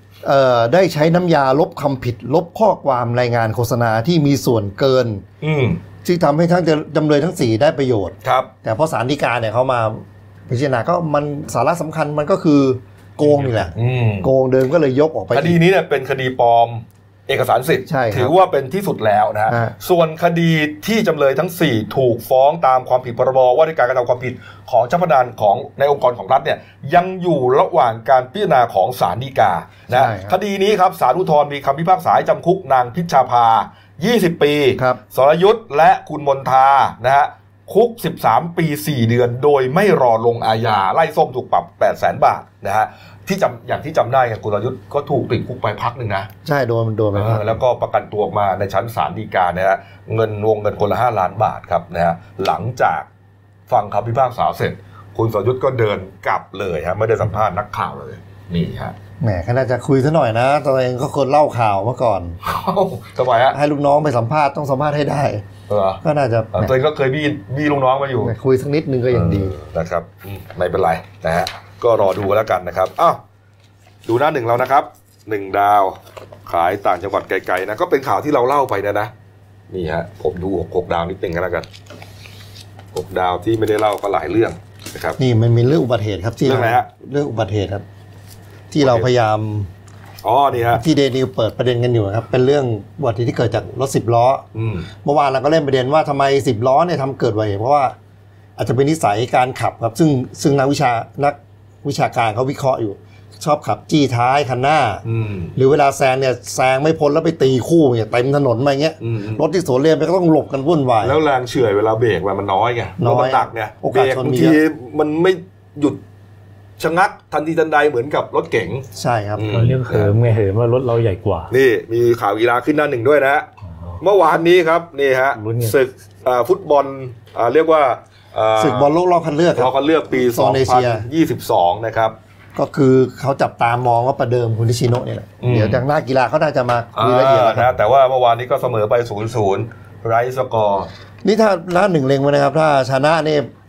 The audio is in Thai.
ได้ใช้น้ำยาลบคำผิด ลบข้อความรายงานโฆษณาที่มีส่วนเกินอืมที่ทำให้ทั้งจำเลยทั้งสี่ได้ประโยชน์ครับ แต่พอสารดีกาเนี่ยเขามาพิจารณาก็มันสาระสำคัญมันก็คือโกงนี่แหละอืมโกงเดิมก็เลยยกออกไปคดีนี้เนี่ยเป็นคดีปลอม เอกสารสิทธิ์ใช่ครับถือว่าเป็นที่สุดแล้วนะฮะฮะ ส่วนคดีที่จำเลยทั้ง 4 ถูกฟ้องตามความผิดพรบว่าด้วยการกระทำความผิดของเจ้าพนักงานของในองค์กรของรัฐเนี่ยยังอยู่ระหว่างการพิจารณาของศาลฎีกานะใช่ครับคดีนี้ครับศาลอุทธรณ์มีคำพิพากษาให้จำคุกนางพิชชาภา 20 ปี ครับ สรยุทธ์และคุณมนทานะฮะคุก 13 ปี 4 เดือน โดยไม่รอลงอาญาไล่ส้มถูกปรับ 8 0 0 0 0 0 บาทนะฮะ ที่จำอย่างที่จำได้ไงคุณสรยุทธ์ก็ถูกติดคุกไปพักหนึ่งนะใช่โดนโดนไปเออแล้วก็ประกันตัวออกมาในชั้นศาลฎีกาเนี่ยฮะเงินวงเงินคนละ5ล้านบาทครับนะฮะหลังจากฟังคำพิพากษาเสร็จ คุณสรยุทธ์ก็เดินกลับเลยฮะไม่ได้สัมภาษณ์นักข่าวเลยนี่ฮะแหมก็น่าจะคุยซะหน่อยนะตัวเองก็คนเล่าข่าวมาก่อนเอ้าทำไมฮะให้ลูกน้องไปสัมภาษณ์ต้องสัมภาษณ์ให้ได้เออก็น่าจะเออตัวเองก็เคยบี้บี้ลูกน้องมาอยู่แหมคุยสักนิดนึงก็ยังดีเออนะครับอืมไม่เป็นไรนะฮะ ก็รอดูกันแล้วกันนะครับอ้าวดูหน้าหนึ่งแล้วนะครับหนึ่งดาว ขายต่างจังหวัดไกลๆนะก็เป็นข่าวที่เราเล่าไปนะนะนี่ฮะผมดูหกหกดาวนิดนึงกันแล้วกันหกดาวที่ไม่ได้เล่าก็หลายเรื่องนะครับนี่มันมีเรื่องอุบัติเหตุครับที่เรื่องอะไรฮะเรื่องอุบัติเหตุครับ ที่เราพยายามอ๋อนี่ฮะที่เดนิวเปิดประเด็นกันอยู่ครับ เป็นเรื่องอุบัติเหตุที่เกิดจากรถสิบล้ออืมเมื่อวานเราก็เล่นประเด็นว่าทำไมสิบล้อเนี่ยทำเกิดอุบัติเหตุเพราะว่าอาจจะเป็นนิสัยการขับครับซึ่งซึ่งนักวิชานัก วิชาการเขาวิเคราะห์อยู่ ชอบขับจี้ท้ายคันหน้าอืมหรือเวลาแซงเนี่ยแซงไม่พ้นแล้วไปตีคู่เนี่ยเต็มถนนมาอย่างเงี้ยอืมอืมรถที่สวนเลนไปก็ต้องหลบกันวุ่นวายแล้วแรงเฉื่อยเวลาเบรกมันน้อยไงน้รอยถมันหนักไงโอเบรกาสกชนบางมีทีเยอะมันไม่หยุดชะงักทันทีทันใดเหมือนกับรถเก๋งใช่ครับอืมเราเรียกเหิมไงเหิมว่ารถเราใหญ่กว่า นี่มีข่าวกีฬาขึ้นหน้าหนึ่งด้วยนะฮะเมื่อวานนี้ครับนี่ฮะลุ้นไงศึกอ่าฟุตบอลอ่าเรียกว่าอ่า ศึกบอลโลกรอบคัดเลือกคเรารับก็เลือกปีโซนเอเชีย2022 นะครับก็คือเขาจับตามองว่าประเดิมคุณนิชิโนะเนี่ยแหละอืมเดี๋ยวจากหน้ากีฬาเขาน่าจะมาคุยละเอียดแล้วคอ่ารับนะแต่ว่าเมื่อวานนี้ก็เสมอไป0-0ไร้สกอร์นี่ถ้าหน้าหนึ่งเล็งไว้นะครับ ถ้าชนะเนี่ย